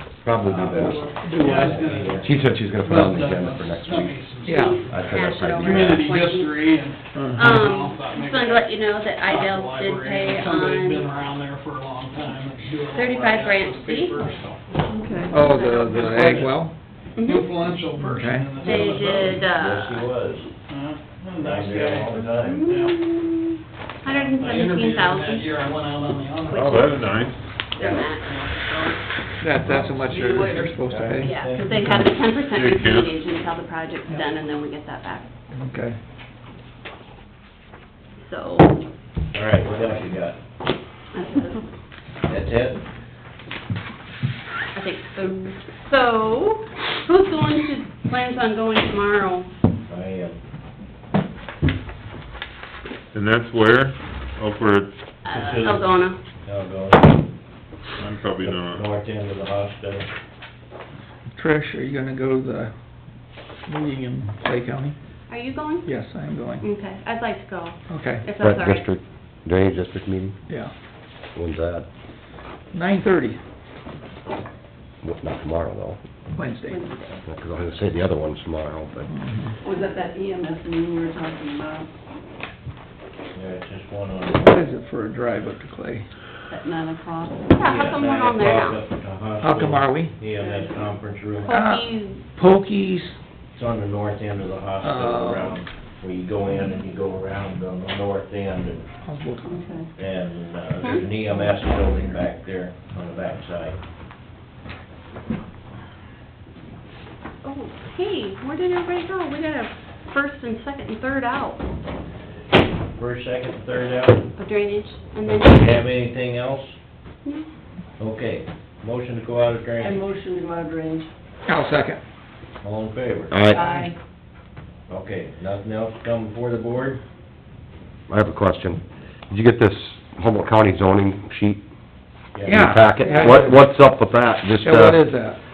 Probably the Yeah, it's gonna- best. She said she's gonna put on the agenda for next Tell week. me some Yeah. I said Pass that's it right. over. Community history and. Um, just wanted to let you know that Idell did pay Somebody's been on around there for a long time. and doing all 35 right after Branch the C. papers, so. Mm-hmm. okay. Oh, the, the ag well? Mhm. Influential person Okay. in this. They did, Yes, he uh, was. Huh? Nice Down there all guy. the time. hundred and I interviewed seventeen him that thousand, year I went out on the honor. Oh, that's nice. their max. That, that's how much they're, they're supposed to pay? Yeah, because they have a ten percent Hey, Ken. recommendation until the project's done, and then we get that back. Okay. So, All right, what else you got? that's- That's it? I think so. So, who's going to, plans on going tomorrow? I am. And that's where? Over at, Uh, Consider- Algona. Now going. I'm probably not, North end of the hospital. Trish, are you gonna go to the meeting in Clay County? Are you going? Yes, I am going. Okay, I'd like to go, Okay, if that's all Brett right. District, drainage district meeting, yeah. when's that? Nine thirty, Well, Not tomorrow though, Wednesday. Wednesday. because I was gonna say the other one's tomorrow, but. Mhm. Was that that E EMS meeting we were talking about, Yeah, it's just one on. What is it for a drive up to Clay? at nine o'clock? Yeah, how come we're on there now? How come are we? Yeah, that conference room, Uh, Pokey's Pokies, it's on the north end of the hospital Oh. around, where you go in and you go around on the north end and, I'll look. Okay. and, uh, there's an EMS building back there on the backside. Oh, hey, where did everybody go? We got a first and second and third out First, second, third out, of drainage, and do then, you have anything else? No. Okay, motion to go out of I drainage, motion to go out of drainage. I'll second. all in favor? All right, Aye. Okay, nothing else come before the board? I have a question. Did you get this Humboldt County zoning sheet in Yeah. your packet? Yeah. What, what's up with that? Just, Yeah, what uh, is that?